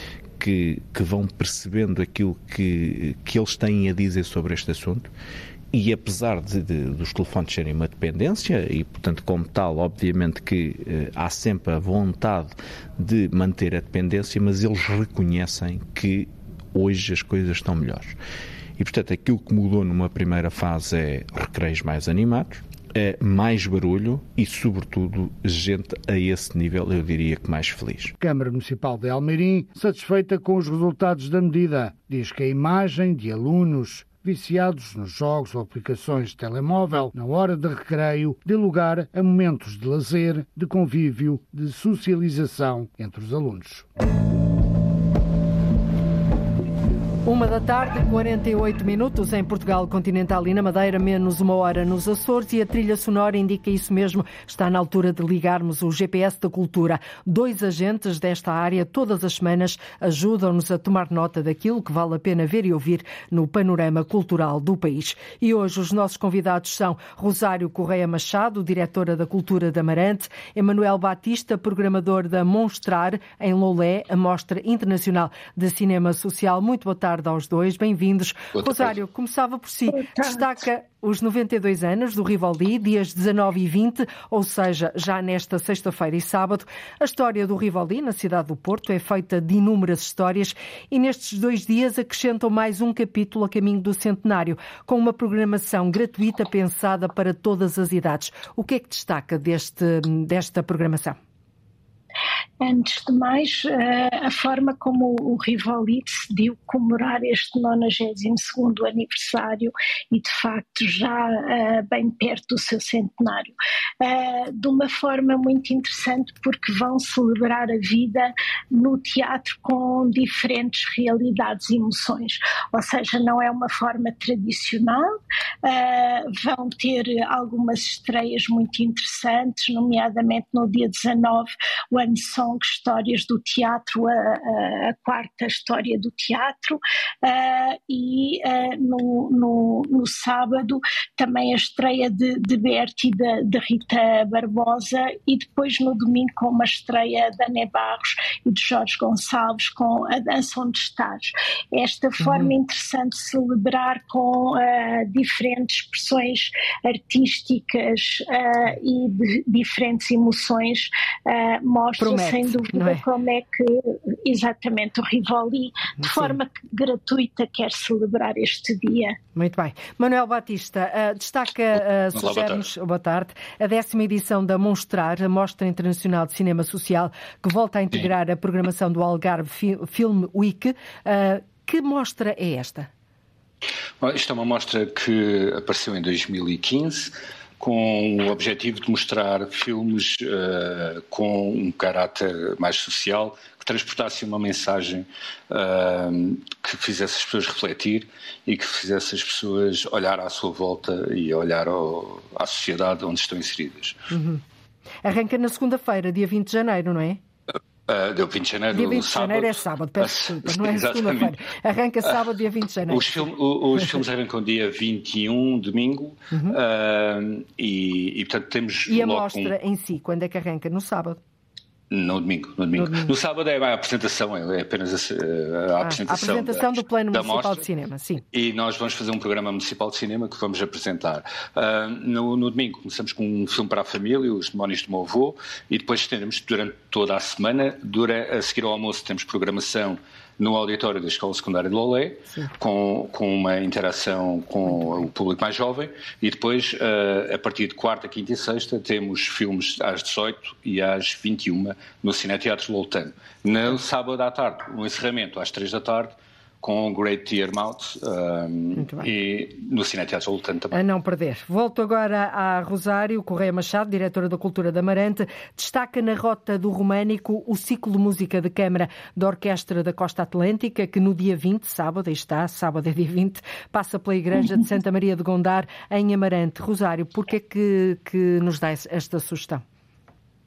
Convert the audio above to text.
que, que, vão percebendo aquilo que, que eles têm a dizer sobre este assunto. E apesar de, de, dos telefones serem uma dependência, e portanto, como tal, obviamente que uh, há sempre a vontade de manter a dependência, mas eles reconhecem que hoje as coisas estão melhores. E, portanto, aquilo que mudou numa primeira fase é recreios mais animados, é mais barulho e, sobretudo, gente a esse nível, eu diria que mais feliz. Câmara Municipal de Almeirim, satisfeita com os resultados da medida, diz que a imagem de alunos viciados nos jogos ou aplicações de telemóvel na hora de recreio dê lugar a momentos de lazer, de convívio, de socialização entre os alunos. Uma da tarde, 48 minutos em Portugal continental e na Madeira, menos uma hora nos Açores e a trilha sonora indica isso mesmo. Está na altura de ligarmos o GPS da cultura. Dois agentes desta área todas as semanas ajudam-nos a tomar nota daquilo que vale a pena ver e ouvir no panorama cultural do país. E hoje os nossos convidados são Rosário Correia Machado, diretora da Cultura da Amarante, Emanuel Batista, programador da Monstrar em Loulé, a Mostra Internacional de Cinema Social. Muito boa tarde tarde aos dois, bem-vindos. Rosário, começava por si. Destaca os 92 anos do Rivoli, dias 19 e 20, ou seja, já nesta sexta-feira e sábado. A história do Rivoli na cidade do Porto é feita de inúmeras histórias e nestes dois dias acrescentam mais um capítulo a caminho do centenário, com uma programação gratuita pensada para todas as idades. O que é que destaca deste, desta programação? Antes de mais, eh, a forma como o Rivoli decidiu comemorar este 92 aniversário e, de facto, já eh, bem perto do seu centenário, eh, de uma forma muito interessante, porque vão celebrar a vida no teatro com diferentes realidades e emoções. Ou seja, não é uma forma tradicional, vão ter algumas estreias muito interessantes, nomeadamente no dia 19, o One Song Histórias do Teatro, a, a, a quarta história do teatro, uh, e uh, no, no, no, sábado também a estreia de, de Berti de, de, Rita Barbosa, e depois no domingo com uma estreia da Ana Barros e de Jorge Gonçalves com a Dança Onde Estás. Esta uhum. forma interessante de celebrar com uh, diferentes expressões artísticas e de diferentes emoções mostra Sem dúvida é? como é que exatamente o Rivoli de Sim. forma gratuita quer celebrar este dia. Muito bem. Manuel Batista, uh, destaca, uh, sugere-nos, boa tarde, a décima edição da Monstrar, a Mostra Internacional de Cinema Social, que volta a integrar Sim. a programação do Algarve Film Week. Uh, que mostra é esta? Isto é uma mostra que apareceu em 2015 com o objetivo de mostrar filmes uh, com um caráter mais social, que transportassem uma mensagem uh, que fizesse as pessoas refletir e que fizesse as pessoas olhar à sua volta e olhar ao, à sociedade onde estão inseridas. Uhum. Arranca na segunda-feira, dia 20 de janeiro, não é? Uh, deu 20 de janeiro. Dia 20 de janeiro é sábado, peço desculpa, não é segunda-feira. Arranca sábado, dia 20 de janeiro. Os, film, os filmes arrancam dia 21, domingo, uhum. uh, e, e portanto temos. E a mostra um... em si, quando é que arranca? No sábado. No domingo, no domingo. No, domingo. no sábado é a apresentação, é apenas a, a ah, apresentação. A apresentação da, do Plano Municipal mostra, de Cinema, sim. E nós vamos fazer um programa municipal de cinema que vamos apresentar. Uh, no, no, domingo começamos com um filme para a família, Os Demónios do Meu Avô, e depois teremos durante toda a semana, durante, a seguir ao almoço temos programação no auditório da Escola Secundária de Lolé, com, com uma interação com o público mais jovem, e depois, uh, a partir de quarta, quinta e sexta, temos filmes às 18 e às 21 no Cineteatro Loltano. No sábado à tarde, o um encerramento às 3 da tarde, com Great Dear Mouth um, e no Cineteatro Lutano também. A não perder. Volto agora a Rosário Correia Machado, diretora da Cultura da Amarante, destaca na Rota do Românico o ciclo de música de câmara da Orquestra da Costa Atlântica, que no dia 20, sábado, aí está, sábado é dia 20, passa pela Igreja de Santa Maria de Gondar, em Amarante. Rosário, por que é que, que nos dá esta sugestão?